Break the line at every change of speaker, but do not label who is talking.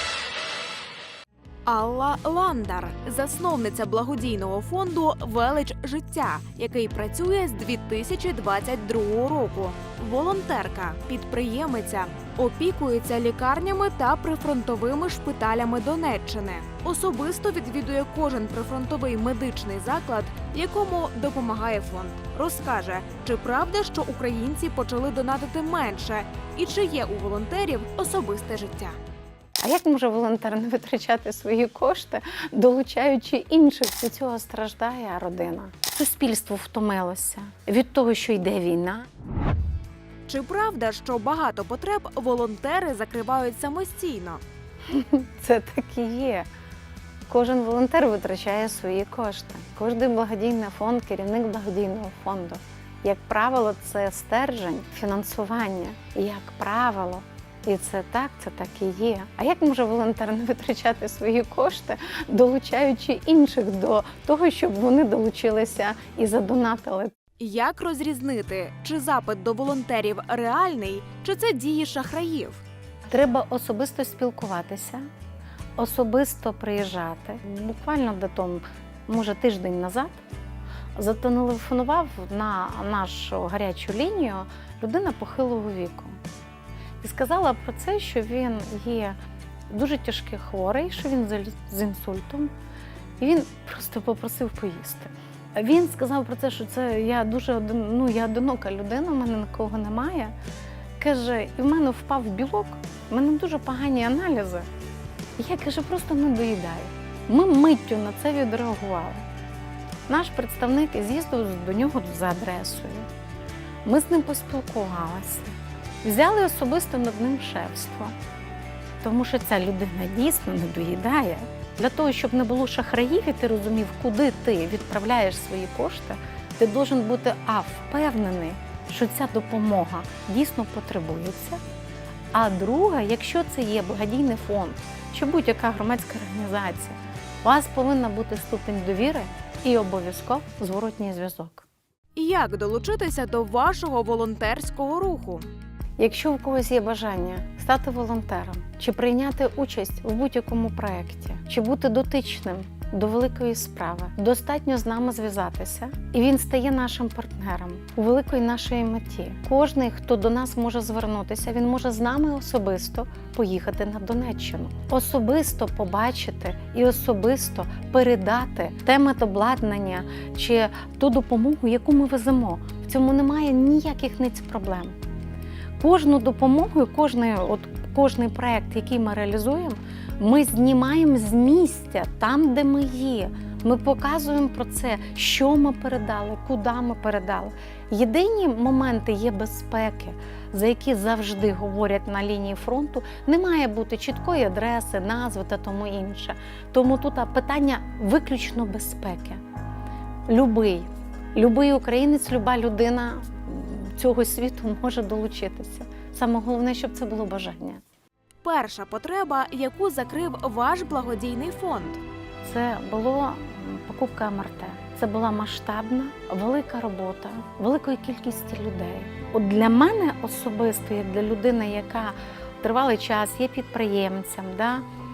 Алла Ландар, засновниця благодійного фонду Велич життя, який працює з 2022 року. Волонтерка, підприємиця, опікується лікарнями та прифронтовими шпиталями Донеччини. Особисто відвідує кожен прифронтовий медичний заклад, якому допомагає фонд. Розкаже, чи правда, що українці почали донатити менше, і чи є у волонтерів особисте життя.
А як може волонтер не витрачати свої кошти, долучаючи інших? До цього страждає родина. Суспільство втомилося від того, що йде війна.
Чи правда, що багато потреб волонтери закривають самостійно?
Це так і є. Кожен волонтер витрачає свої кошти. Кожен благодійний фонд, керівник благодійного фонду. Як правило, це стержень фінансування. Як правило, і це так, це так і є. А як може волонтер не витрачати свої кошти, долучаючи інших до того, щоб вони долучилися і задонатили?
Як розрізнити, чи запит до волонтерів реальний, чи це дії шахраїв?
Треба особисто спілкуватися, особисто приїжджати. Буквально до тому, може, тиждень назад зателефонував на нашу гарячу лінію людина похилого віку і сказала про це, що він є дуже тяжкий хворий, що він з- інсультом, і він просто попросив поїсти. Він сказав про те, що це я дуже ну, я одинока людина, в мене нікого немає. Каже, і в мене впав білок, в мене дуже погані аналізи. Я каже, просто не доїдаю. Ми миттю на це відреагували. Наш представник з'їздив до нього за адресою. Ми з ним поспілкувалися, взяли особисто над ним шефство, тому що ця людина дійсно не доїдає. Для того, щоб не було шахраїв, і ти розумів, куди ти відправляєш свої кошти, ти должен бути а впевнений, що ця допомога дійсно потребується. А друге, якщо це є благодійний фонд чи будь-яка громадська організація, у вас повинна бути ступінь довіри і обов'язково зворотній зв'язок.
Як долучитися до вашого волонтерського руху?
Якщо у когось є бажання стати волонтером, чи прийняти участь в будь-якому проєкті, чи бути дотичним до великої справи, достатньо з нами зв'язатися, і він стає нашим партнером у великої нашої меті. Кожний, хто до нас може звернутися, він може з нами особисто поїхати на Донеччину, особисто побачити і особисто передати те медобладнання чи ту допомогу, яку ми веземо. В цьому немає ніяких ниць проблем кожну допомогу, кожний, от, кожний проект, який ми реалізуємо, ми знімаємо з місця там, де ми є. Ми показуємо про це, що ми передали, куди ми передали. Єдині моменти є безпеки, за які завжди говорять на лінії фронту. Не має бути чіткої адреси, назви та тому інше. Тому тут питання виключно безпеки. Любий, любий українець, люба людина цього світу може долучитися. Саме головне, щоб це було бажання.
Перша потреба, яку закрив ваш благодійний фонд.
Це було покупка МРТ. Це була масштабна, велика робота, великої кількості людей. От для мене особисто, як для людини, яка тривалий час є підприємцем, да,